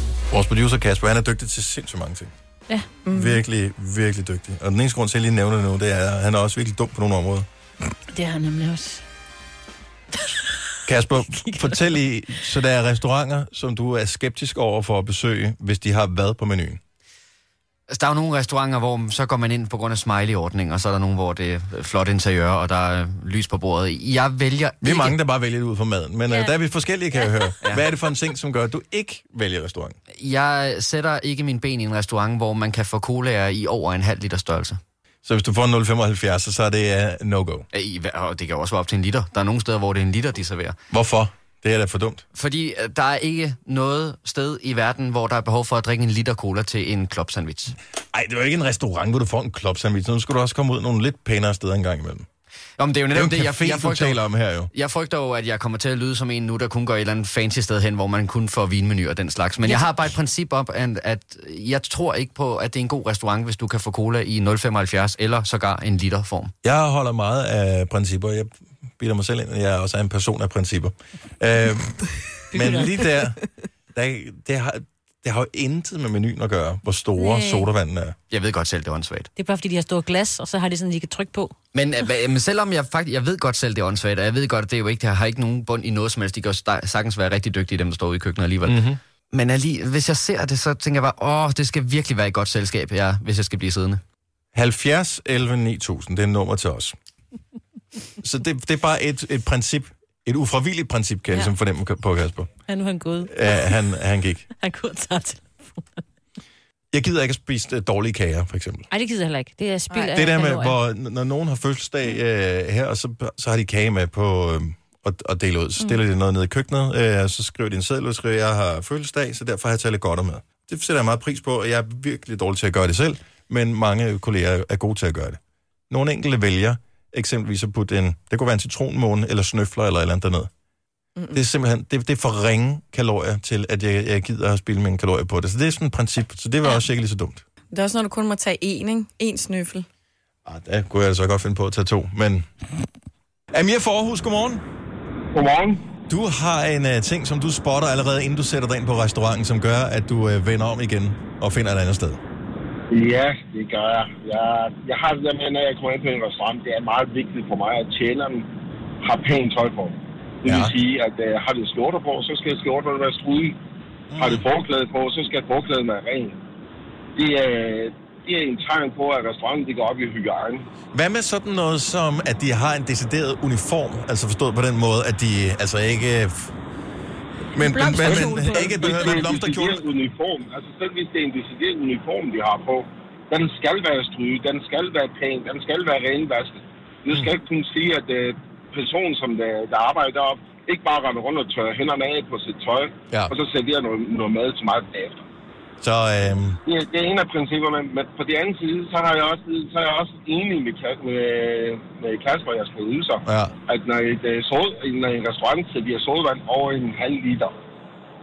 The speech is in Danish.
Vores producer Kasper, han er dygtig til sindssygt mange ting. Ja. Mm. Virkelig, virkelig dygtig. Og den eneste grund til, at jeg lige nævner det nu, det er, at han er også virkelig dum på nogle områder. Det har han nemlig også. Kasper, fortæl i, så der er restauranter, som du er skeptisk over for at besøge, hvis de har hvad på menuen. Altså, der er jo nogle restauranter, hvor så går man ind på grund af smiley-ordning, og så er der nogle, hvor det er flot interiør, og der er lys på bordet. Jeg vælger Vi er ikke... mange, der bare vælger det ud fra maden, men ja. Ja. der er vi forskellige, kan jeg høre. Hvad er det for en ting, som gør, at du ikke vælger restaurant? Jeg sætter ikke min ben i en restaurant, hvor man kan få colaer i over en halv liter størrelse. Så hvis du får en 075, så er det uh, no-go. Øh, I, og det kan også være op til en liter. Der er nogle steder, hvor det er en liter, de serverer. Hvorfor? Det er da for dumt. Fordi øh, der er ikke noget sted i verden, hvor der er behov for at drikke en liter cola til en klopsandwich. Ej, det er jo ikke en restaurant, hvor du får en klopsandwich. Nu skulle du også komme ud nogle lidt pænere steder en gang imellem. Om det er jo Det er jo netop en det, café, jeg, jeg du frygter. taler om her jo. Jeg frygter jo, at jeg kommer til at lyde som en nu, der kun går et eller andet fancy sted hen, hvor man kun får vinmenuer og den slags. Men jeg har bare et princip om, at, at jeg tror ikke på, at det er en god restaurant, hvis du kan få cola i 0,75 eller sågar en liter form. Jeg holder meget af principper. Jeg bilder mig selv ind, at jeg også er en person af principper. Øh, men lige der, der det, har, det har jo intet med menuen at gøre, hvor store Nej. sodavanden er. Jeg ved godt selv, det er åndssvagt. Det er bare, fordi de har store glas, og så har de sådan, de kan trykke på. Men, øh, hva- men selvom jeg faktisk, jeg ved godt selv, det er åndssvagt, og jeg ved godt, det er jo ikke, det har ikke nogen bund i noget som helst. De kan jo sta- sagtens være rigtig dygtige, dem der står ude i køkkenet alligevel. Mm-hmm. Men alligevel, hvis jeg ser det, så tænker jeg bare, åh, det skal virkelig være et godt selskab, jeg, hvis jeg skal blive siddende. 70 11 9000, det er nummer til os. Så det, det er bare et, et princip, et ufravilligt princip, kan jeg Ja. ligesom fornemme på Kasper. Ja, nu er han gået. Uh, han, han gik. Han kunne tage til. Jeg gider ikke at spise øh, dårlige kager, for eksempel. Ej, det gider jeg heller ikke. Det er spild af det der med, kalorier. hvor n- når nogen har fødselsdag øh, her, og så, så har de kage med på øh, og, og dele ud. Så stiller de noget ned i køkkenet, øh, og så skriver de en seddel og skriver, jeg har fødselsdag, så derfor har jeg taget lidt godt med. Det sætter jeg meget pris på, og jeg er virkelig dårlig til at gøre det selv, men mange kolleger er gode til at gøre det. Nogle enkelte vælger eksempelvis at putte en, det kunne være en citronmåne, eller snøfler, eller et eller andet dernede. Mm-hmm. Det er simpelthen, det, det er for ringe kalorier til, at jeg, jeg gider at spille mine kalorier på det. Så det er sådan et princip, så det var ja. også ikke lige så dumt. Det er også, når du kun må tage én, ikke? En snøffel. Ah, der kunne jeg så godt finde på at tage to, men... Amir Forhus, godmorgen. Godmorgen. Du har en uh, ting, som du spotter allerede, inden du sætter dig ind på restauranten, som gør, at du uh, vender om igen og finder et andet sted. Ja, det gør jeg. jeg. Jeg har det der med, når jeg kommer ind på en restaurant, det er meget vigtigt for mig, at tjeneren har pænt tøj på. Det vil Ja. sige, at øh, har det skjorter på, så skal skjorterne være strude. Har det forklæde på, så skal forklæden være ren. Det er, det er en tegn på, at restauranten de går op i hygiejne. Hvad med sådan noget som, at de har en decideret uniform, altså forstået på den måde, at de altså ikke... øh, f- Men, men, men, men ikke at Hvis behøver være det er en en blomsterkjole. decideret uniform, altså selv hvis det er en decideret uniform, de har på, den skal være stryge, den skal være pæn, den skal være renvasket. Nu skal jeg ikke kunne sige, at øh, personen, som der, der arbejder deroppe, ikke bare render rundt og tørrer hænderne af på sit tøj, Ja. ja. og så serverer noget, noget mad til mig bagefter. Så øh, Det, er- det er en af principperne, men på den anden side, så, har jeg også, så er jeg også enig med, Ka- med, med Kasper, jeg skal yde sig, Ja. at når, et, øh, sol- når en restaurant serverer sodavand over en halv liter,